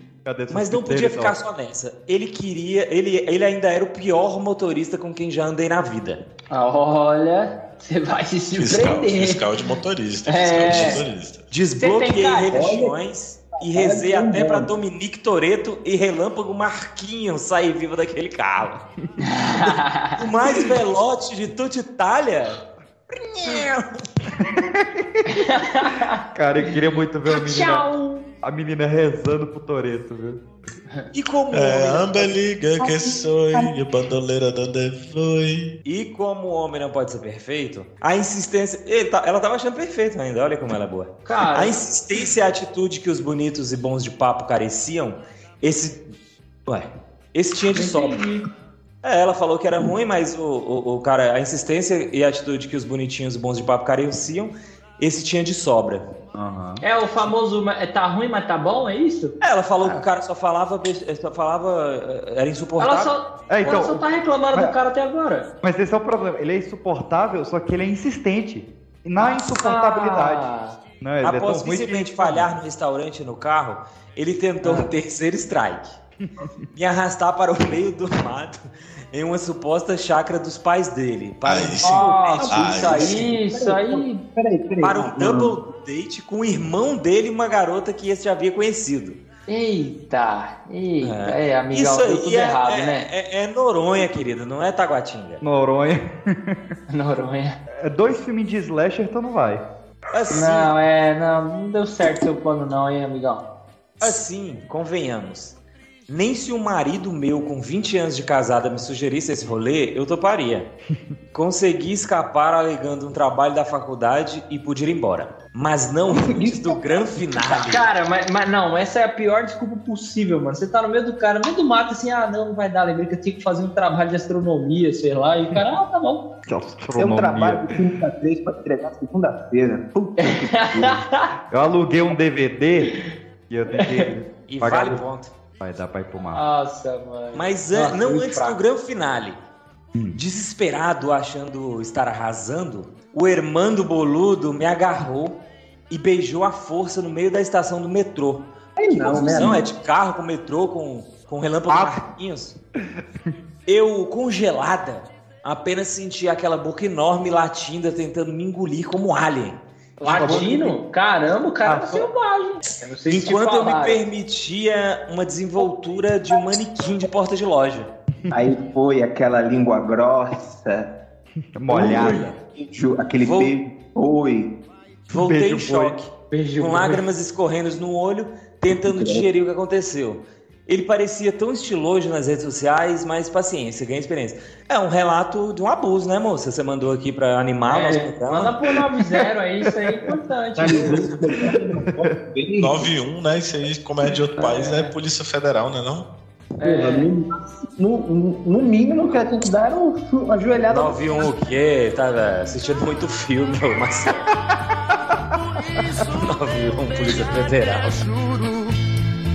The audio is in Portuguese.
Mas não podia ficar só nessa. Ele queria, ele, ele ainda era o pior motorista com quem já andei na vida. Ah, Olha, você vai se Fiscal, surpreender. fiscal de motorista. É. Fiscal de motorista. Você tem Desbloqueei cara- religiões e Olha, rezei olha, até olha. pra Dominique Toreto e Relâmpago Marquinhos sair vivo daquele carro. o mais velote de toda Itália. Cara, eu queria muito ver a menina, Tchau. a menina rezando pro Toreto, viu? E como É, homem- amba liga que sou, e bandoleira donde foi. E como o homem não pode ser perfeito, a insistência. Ele tá- ela tava achando perfeito ainda, olha como ela é boa. Cara. A insistência e a atitude que os bonitos e bons de papo careciam, esse. Ué, esse tinha de sobra. É, ela falou que era ruim, mas o, o, o cara, a insistência e a atitude que os bonitinhos e bons de papo careciam, esse tinha de sobra. É o famoso "Ma- tá ruim, mas tá bom, é isso? Ela falou Ah. que o cara só falava, beste- só falava, eh, era insuportável. Ela só, ela só tá reclamando do cara até agora. Mas esse é o problema. Ele é insuportável, só que ele é insistente. Na insuportabilidade. Não, ele é Ah. Após tão ruim que- visivelmente falhar no restaurante e no carro, ele tentou Ah. um terceiro strike. Me arrastar para o meio do mato em uma suposta chácara dos pais dele. Para Nossa, Ai, Ah, isso sim. aí, isso aí. Peraí, peraí. para um double date com o irmão dele e uma garota que este havia conhecido. Eita, eita, é, amigão, Isso aí deu tudo é, errado, é- né? É, é Noronha, querido, não é Taguatinga. Noronha. Noronha. É dois filmes de slasher, então não vai. Assim. Não, é, não, não deu certo seu plano não, hein, amigão? Assim, convenhamos. Nem se um marido meu com 20 anos de casada me sugerisse esse rolê, eu toparia. Consegui escapar alegando um trabalho da faculdade e pude ir embora. Mas não antes do grande finale. Cara, mas, mas não, essa é a pior desculpa possível, mano. Você tá no meio do cara, no meio do mato, assim, ah, não, não vai dar, lembrei que eu tinha que fazer um trabalho de astronomia, sei lá, e o cara, ah, tá bom. Astronomia. É um trabalho de quinta três pra entregar segunda-feira. Puta que Eu aluguei um DVD e eu tentei. E pagar vale do- ponto. Vai dar pra ir pro mar. Nossa, mano. Mas an- Nossa, não muito antes fraco. do grande finale. Desesperado, achando estar arrasando, o Hermando Boludo me agarrou e beijou à força no meio da estação do metrô. Aí que não, né, confusão, amigo? é de carro, com metrô, com, com relâmpago Marquinhos. Eu, congelada, apenas senti aquela boca enorme latindo, tentando me engolir como um alien. Latino? Caramba, o cara é tá selvagem. Eu não sei se te Ah, Enquanto eu me falaram. permitia uma desenvoltura de um manequim de porta de loja. Aí foi aquela língua grossa, Molhada. Oi, aquele Vou- beijo. Oi. Voltei um Beijo em boi. choque, Beijo com boi. lágrimas escorrendo no olho, tentando Credo. digerir o que aconteceu. Ele parecia tão estiloso nas redes sociais, mas paciência, ganha experiência. É um relato de um abuso, né, moça? Você mandou aqui pra animar o nosso É, programa. manda por 9-0 aí, isso aí é Tá importante. 9-1, né? Isso aí, como é de outro país, é Polícia Federal, né? Não? É. Porra, no, no- no mínimo que ela tinha que dar era um chu- uma ajoelhada. 9-1 o quê? Tava assistindo muito filme, ô Marcelo. 9-1, Polícia Federal. juro